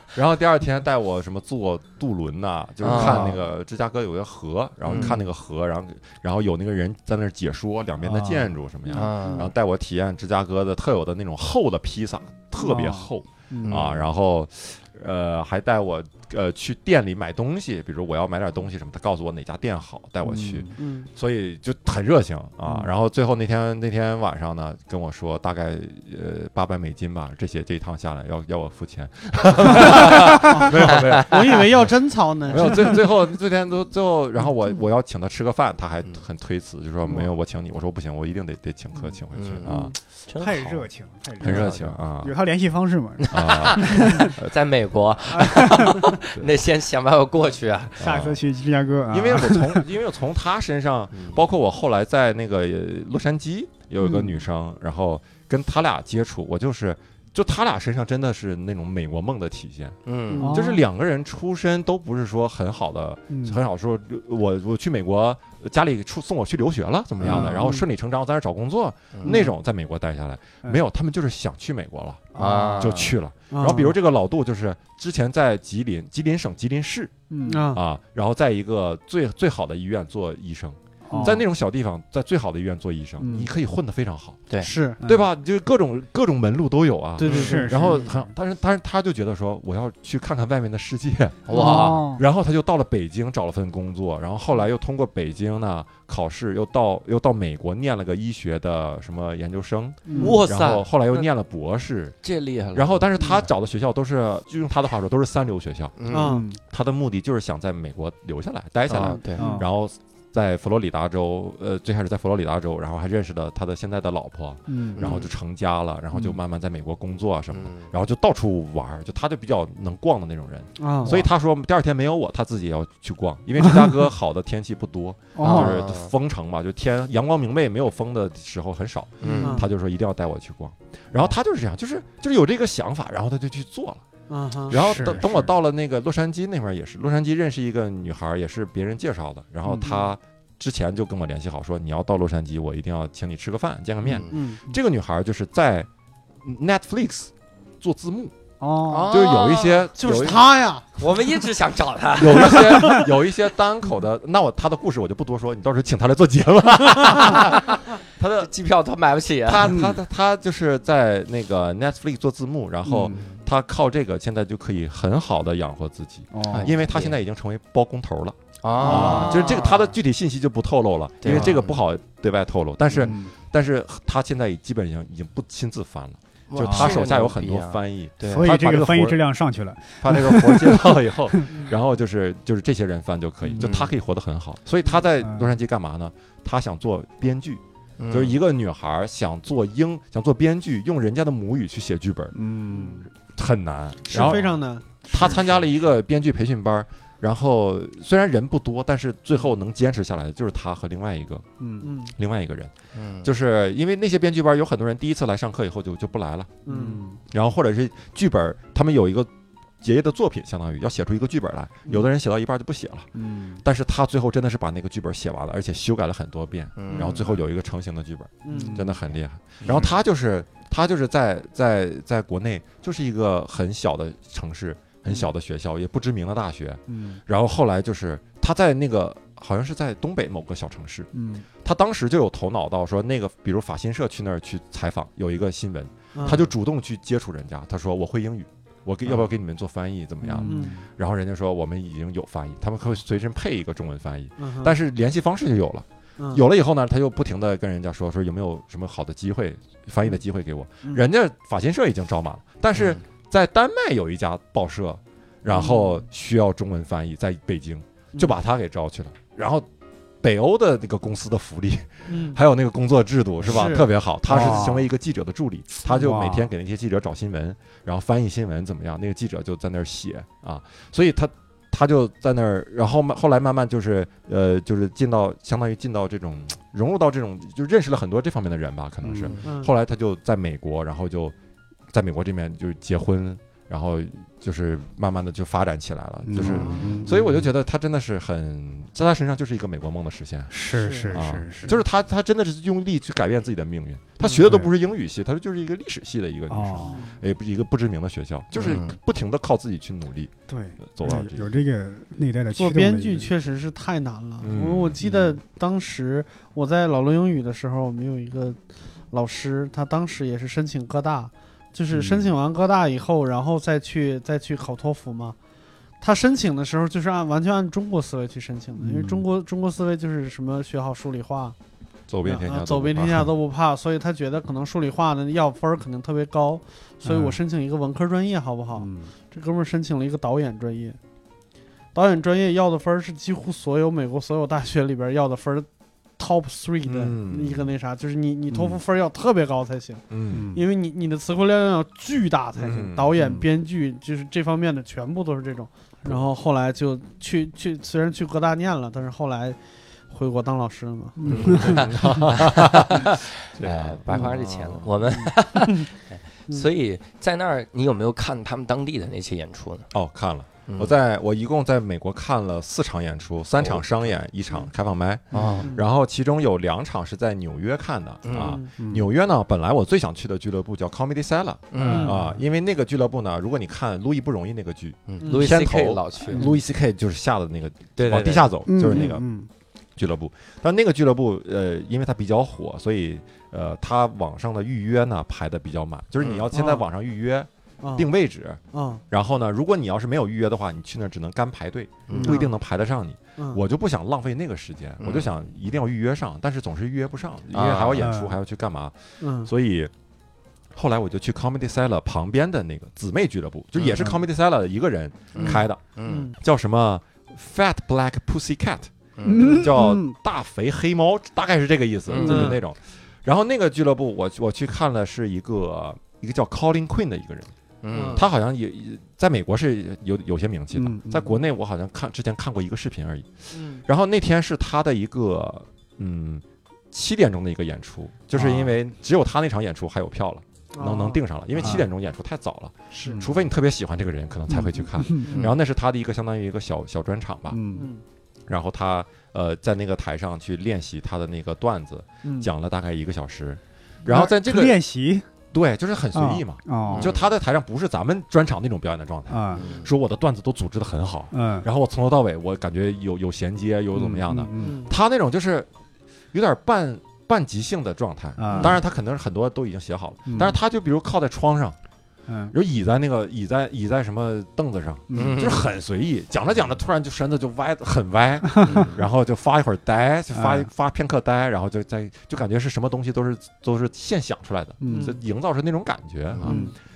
然后第二天带我什么坐渡轮呐、就是啊嗯看那个芝加哥有个河，然后看那个河，然后然后有那个人在那儿解说两啊边的建筑什么样，然后嗯带我体验芝加哥的特有的那种厚的披萨，特别厚、嗯啊，然后呃还带我呃去店里买东西，比如我要买点东西什么，他告诉我哪家店好，带我去，嗯嗯所以就很热情嗯啊。然后最后那天那天晚上呢，跟我说大概呃八百美金吧，这些这一趟下来要要我付钱， 没有没有。我以为要贞操呢啊没。有，最最后这天都最后，然后我我要请他吃个饭，他还很推辞，就说没有，我请你。我说不行，我一定得得请客，请回去嗯啊，真太好热情，太很热热情啊有他联系方式吗？ 啊！在美 国， 那先想办法过去啊。下次去芝加哥啊，因为我从因为我从他身上，包括我后来嗯在那个呃洛杉矶有一个女生，然后跟他俩接触，我就是。就他俩身上真的是那种美国梦的体现，嗯哦就是两个人出身都不是说很好的，嗯很少说我我去美国，家里出送我去留学了怎么样的，嗯然后顺理成章在那儿找工作那种在美国待下来，嗯没有，他们就是想去美国了啊就去了。然然后比如这个老杜就是之前在吉林吉林省吉林市嗯啊，啊，然后在一个最最好的医院做医生，哦在那种小地方，在最好的医院做医生，嗯你可以混得非常好，对是，嗯对吧？就各种各种门路都有啊。对对是对，然后很，但是但是他就觉得说我要去看看外面的世界，哇，哦然后他就到了北京找了份工作，然后后来又通过北京呢考试，又到又到美国念了个医学的什么研究生，嗯哇然塞后，后来又那念了博士，这厉害了。然后但是他找的学校都是，就用他的话说都是三流学校，嗯，嗯嗯他的目的就是想在美国留下来待下来，啊对，嗯然后在佛罗里达州，呃，最开始在佛罗里达州，然后还认识了他的现在的老婆，嗯然后就成家了，然后就嗯慢慢在美国工作啊什么的，嗯然后就到处玩儿，就他就比较能逛的那种人，啊，所以他说第二天没有我，他自己也要去逛，因为芝加 哥好的天气不多，就哦是风城嘛，就天阳光明媚，没有风的时候很少，嗯嗯他就说一定要带我去逛，然后他就是这样，就是就是有这个想法，然后他就去做了。啊哈然后是等等我是到了那个洛杉矶那边儿也是，洛杉矶认识一个女孩儿，也是别人介绍的，然后嗯她之前就跟我联系好说，你要到洛杉矶，我一定要请你吃个饭，见个面。嗯嗯这个女孩儿就是在 Netflix 做字幕，哦啊就是有一些。就是，他呀，我们一直想找他 有一有一些有一些单口的，那我她的故事我就不多说，你到时候请她来做节目。她的机票他买不起啊，她她她她就是在那个 Netflix 做字幕，然后嗯她靠这个现在就可以很好的养活自己。哦因为她现在已经成为包工头了，哦啊就是这个他的具体信息就不透露了，对因为这个不好对外透露。但是，嗯但是他现在基本上已经不亲自翻了，哇就是他手下有很多这个牛逼啊翻译，对所他把以这这个个翻译活儿质量上去了，他那个活接到了以 后，然后就是就是这些人翻就可以，嗯就他可以活得很好。所以他在嗯洛杉矶干嘛呢？他想做编剧，嗯就是一个女孩儿想做英，想做编剧，用人家的母语去写剧本嗯，很难，是然后非常难，他参加了一个编剧培训班儿，然后虽然人不多，但是最后能坚持下来的就是他和另外一个嗯嗯另外一个人，嗯就是因为那些编剧班儿有很多人第一次来上课以后就就不来了，嗯然后或者是剧本儿他们有一个爷爷的作品，相当于要写出一个剧本来，嗯有的人写到一半儿就不写了，嗯但是他最后真的是把那个剧本写完了，而且修改了很多遍，嗯然后最后有一个成型的剧本，嗯真的很厉害。然后他就是他就是在在在国内就是一个很小的城市，很小的学校，也不知名的大学。嗯然后后来就是他在那个好像是在东北某个小城市，嗯，他当时就有头脑到说那个，比如法新社去那儿去采访，有一个新闻，嗯他就主动去接触人家，他说我会英语。我给要不要给你们做翻译怎么样？嗯然后人家说我们已经有翻译，他们会随身配一个中文翻译，嗯哼但是联系方式就有了。嗯有了以后呢，他就不停的跟人家说说有没有什么好的机会翻译的机会给我。嗯人家法新社已经招满了，但是在丹麦有一家报社，然后需要中文翻译，在北京就把他给招去了。然后北欧的那个公司的福利嗯还有那个工作制度是吧，是特别好。他哇是成为一个记者的助理，他就哇每天给那些记者找新闻，然后翻译新闻怎么样，那个记者就在那儿写啊，所以他。他就在那儿，然后慢后来慢慢就是，呃，就是进到相当于进到这种融入到这种，就认识了很多这方面的人吧，可能是。嗯嗯后来他就在美国，然后就在美国这边就是结婚，然后就是慢慢的就发展起来了，就是，嗯所以我就觉得他真的是很在他身上就是一个美国梦的实现。是是是啊是是，嗯就是他，他真的是用力去改变自己的命运。他学的都不是英语系，他就是一个历史系的一个女生，哦，也不一个不知名的学校，就是嗯不停的靠自己去努力对，走到这有有个。这个内在的驱做动编的剧一个确实是太难了。嗯我我记得当时我在老论英语的时候，我们有一个老师，他当时也是申请哥大，嗯就是申请完哥大以后，然后再去再去考托福嘛。他申请的时候就是按完全按中国思维去申请的，因为嗯中国中国思维就是什么学好数理化，走遍天啊下，走遍天下都不怕，所以他觉得可能数理化呢要分儿肯定特别高，所以我嗯申请一个文科专业好不好？嗯这哥们儿申请了一个导演专业，导演专业要的分儿是几乎所有美国所有大学里边要的分儿 top three 的嗯一个那啥，就是你你托福嗯分儿要特别高才行，嗯，因为你你的词汇量要巨大才行。嗯导演、嗯编剧就是这方面的全部都是这种。然后后来就去去，虽然去哥大念了，但是后来回国当老师了嘛。哎，白花这钱嗯了。我们， 所以在那儿，你有没有看他们当地的那些演出呢？哦，看了，嗯我在我一共在美国看了四场演出，三哦场商演，一场开放麦，啊哦嗯然后其中有两场是在纽约看的啊。嗯纽约呢，本来我最想去的俱乐部叫 Comedy Cellar 嗯啊，因为那个俱乐部呢，如果你看《路易不容易》那个剧，嗯嗯，Louis 片 C.K. 头老去，嗯路易 C K 就是下的那个对往地下走，就是那个嗯俱乐部。但那个俱乐部，呃，因为它比较火，所以呃，它网上的预约呢排的比较满，就是你要先在哦网上预约啊定位置，啊，然后呢，如果你要是没有预约的话，你去那儿只能干排队，嗯不一定能排得上你。嗯我就不想浪费那个时间，嗯我就想一定要预约上，但是总是预约不上，因为还要演出，啊还要去干嘛，嗯所以。后来我就去 Comedy Cellar 旁边的那个姊妹俱乐部，就也是嗯 Comedy Cellar 一个人嗯开的，嗯叫什么 Fat Black Pussy Cat，嗯叫嗯大肥黑猫，大概是这个意思，嗯就是那种。然后那个俱乐部我，我去看了，是一个一个叫 Colin Quinn 的一个人，嗯他好像也也在美国是有有些名气的，嗯嗯在国内我好像看之前看过一个视频而已。嗯然后那天是他的一个嗯七点钟的一个演出，就是因啊为只有他那场演出还有票了，能啊能定上了，因为七点钟演出太早了，是除非你特别喜欢这个人，可能才会去看。嗯然后那是他的一个相当于一个小小专场吧，嗯嗯然后他呃在那个台上去练习他的那个段子，嗯讲了大概一个小时，然后在这个练习对就是很随意嘛，哦就他在台上不是咱们专场那种表演的状态，啊嗯说我的段子都组织的很好，嗯，然后我从头到尾我感觉有有衔接有怎么样的，嗯嗯他那种就是有点半半即兴的状态，啊当然他可能是很多都已经写好了，嗯但是他就比如靠在窗上，嗯比如倚在那个倚在倚在什么凳子上。嗯就是很随意，讲着讲着，突然就身子就歪，很歪， 然后就发一会儿呆，就发、嗯发片刻呆，然后就在就感觉是什么东西都是都是现想出来的，嗯就营造出那种感觉啊。嗯